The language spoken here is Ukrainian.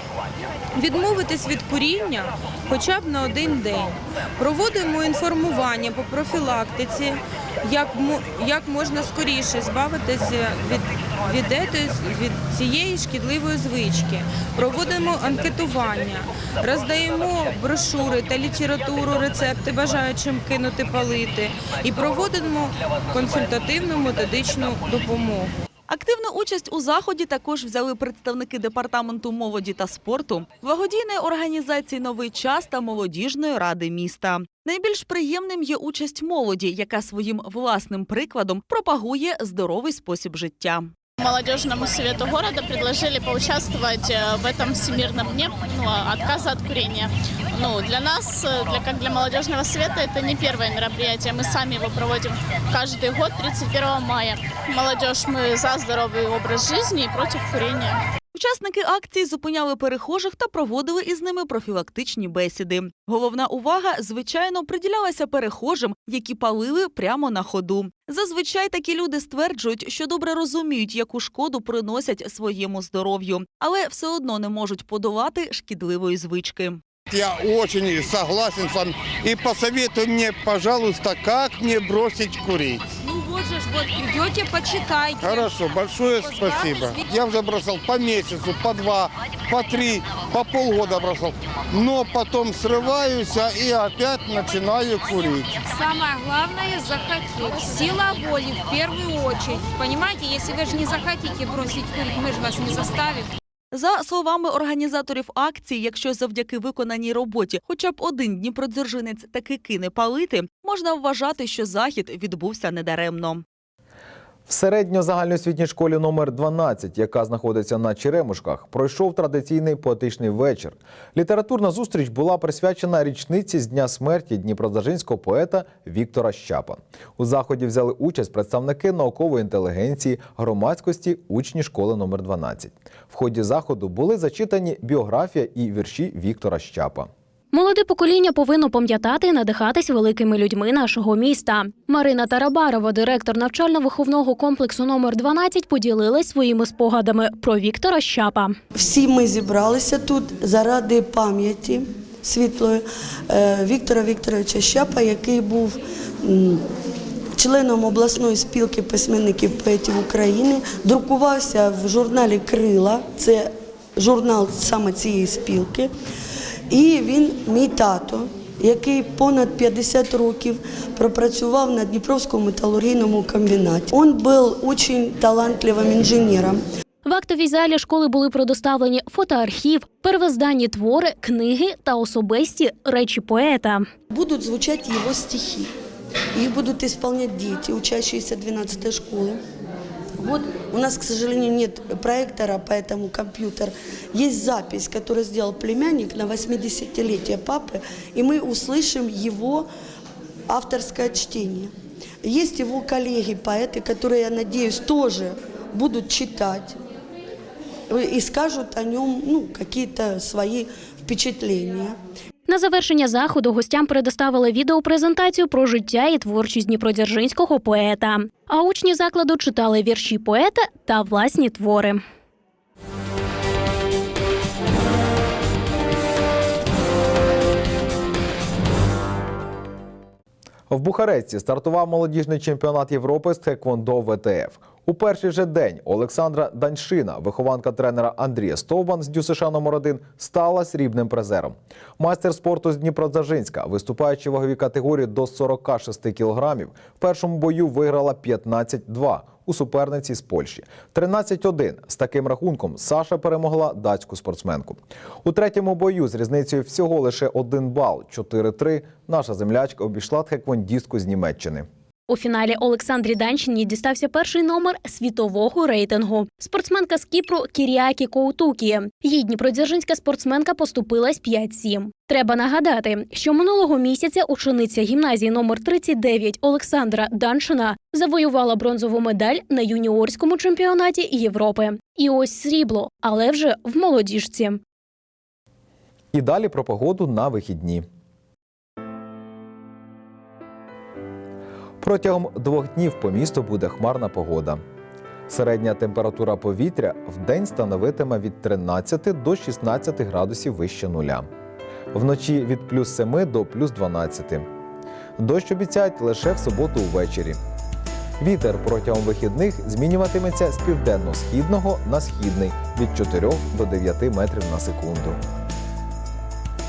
відмовитись від куріння хоча б на один день. Проводимо інформування по профілактиці, як, як можна скоріше збавитися від, від, від цієї шкідливої звички. Проводимо анкетування, роздаємо брошури та літературу, рецепти бажаючим кинути палити і проводимо консультативну методичну допомогу. Активну участь у заході також взяли представники департаменту молоді та спорту, благодійної організації Новий час та молодіжної ради міста. Найбільш приємним є участь молоді, яка своїм власним прикладом пропагує здоровий спосіб життя. Молодежному совету города предложили поучаствовать э, в этом всемирном дне ну, отказа от курения. Ну, для нас, э, для, как для молодежного совета, это не первое мероприятие. Мы сами его проводим каждый год 31 мая. Молодежь, мы за здоровый образ жизни и против курения. Учасники акції зупиняли перехожих та проводили із ними профілактичні бесіди. Головна увага, звичайно, приділялася перехожим, які палили прямо на ходу. Зазвичай такі люди стверджують, що добре розуміють, яку шкоду приносять своєму здоров'ю, але все одно не можуть подолати шкідливої звички. Я очень согласен с вами. И посоветуй мне, пожалуйста, как мне бросить курить вот идете, почитайте. Хорошо, большое спасибо. Я уже бросал по месяцу, по два, по три, по полгода бросал. Но потом срываюсь и опять начинаю курить. Самое главное – захотеть. Сила воли в первую очередь. Понимаете, если вы же не захотите бросить курить, мы же вас не заставим. За словами організаторів акції, якщо завдяки виконаній роботі, хоча б один дніпродзержинець таки кине палити, можна вважати, що захід відбувся недаремно. В середньо-загальноосвітній школі номер 12, яка знаходиться на Черемушках, пройшов традиційний поетичний вечір. Літературна зустріч була присвячена річниці з дня смерті дніпродзержинського поета Віктора Щапа. У заході взяли участь представники наукової інтелігенції, громадськості, учні школи номер 12. В ході заходу були зачитані біографія і вірші Віктора Щапа. Молоде покоління повинно пам'ятати і надихатись великими людьми нашого міста. Марина Тарабарова, директор навчально-виховного комплексу номер 12, поділилась своїми спогадами про Віктора Щапа. Всі ми зібралися тут заради пам'яті світлої е, Віктора Вікторовича Щапа, який був членом обласної спілки письменників поетів України, друкувався в журналі Крила, це журнал саме цієї спілки. І він мій тато, який понад 50 років пропрацював на Дніпровському металургійному комбінаті. Він був дуже талантливим інженером. В актовій залі школи були предоставлені фотоархів, первозданні твори, книги та особисті речі поета. Будут звучать его стихи. Их будут исполнять дети, учащиеся 12 школы. Вот у нас, к сожалению, нет проектора, поэтому компьютер. Есть запись, которую сделал племянник на 80-летие папы, и мы услышим его авторское чтение. Есть его коллеги-поэты, которые, я надеюсь, тоже будут читать и скажут о нем ну, какие-то свои впечатления. На завершення заходу гостям предоставили відеопрезентацію про життя і творчість дніпродзержинського поета. А учні закладу читали вірші поета та власні твори. В Бухаресті стартував молодіжний чемпіонат Європи з Тхеквондо ВТФ. У перший же день Олександра Даньшина, вихованка тренера Андрія Стовбан з ДЮСШ номер 1 стала срібним призером. Майстер спорту з Дніпродзажинська, виступаючи в ваговій категорії до 46 кілограмів, в першому бою виграла 15-2 у суперниці з Польщі. 13-1 з таким рахунком Саша перемогла датську спортсменку. У третьому бою з різницею всього лише один бал 4-3 наша землячка обійшла тхеквондістку з Німеччини. У фіналі Олександрі Данчині дістався перший номер світового рейтингу. Спортсменка з Кіпру Кіріакі Коутукі. Їй дніпродзержинська спортсменка поступилась 5-7. Треба нагадати, що минулого місяця учениця гімназії номер 39 Олександра Даншина завоювала бронзову медаль на юніорському чемпіонаті Європи. І ось срібло, але вже в молодіжці. І далі про погоду на вихідні. Протягом двох днів по місту буде хмарна погода. Середня температура повітря в день становитиме від 13 до 16 градусів вище нуля. Вночі від плюс 7 до плюс 12. Дощ обіцяють лише в суботу увечері. Вітер протягом вихідних змінюватиметься з південно-східного на східний від 4 до 9 метрів на секунду.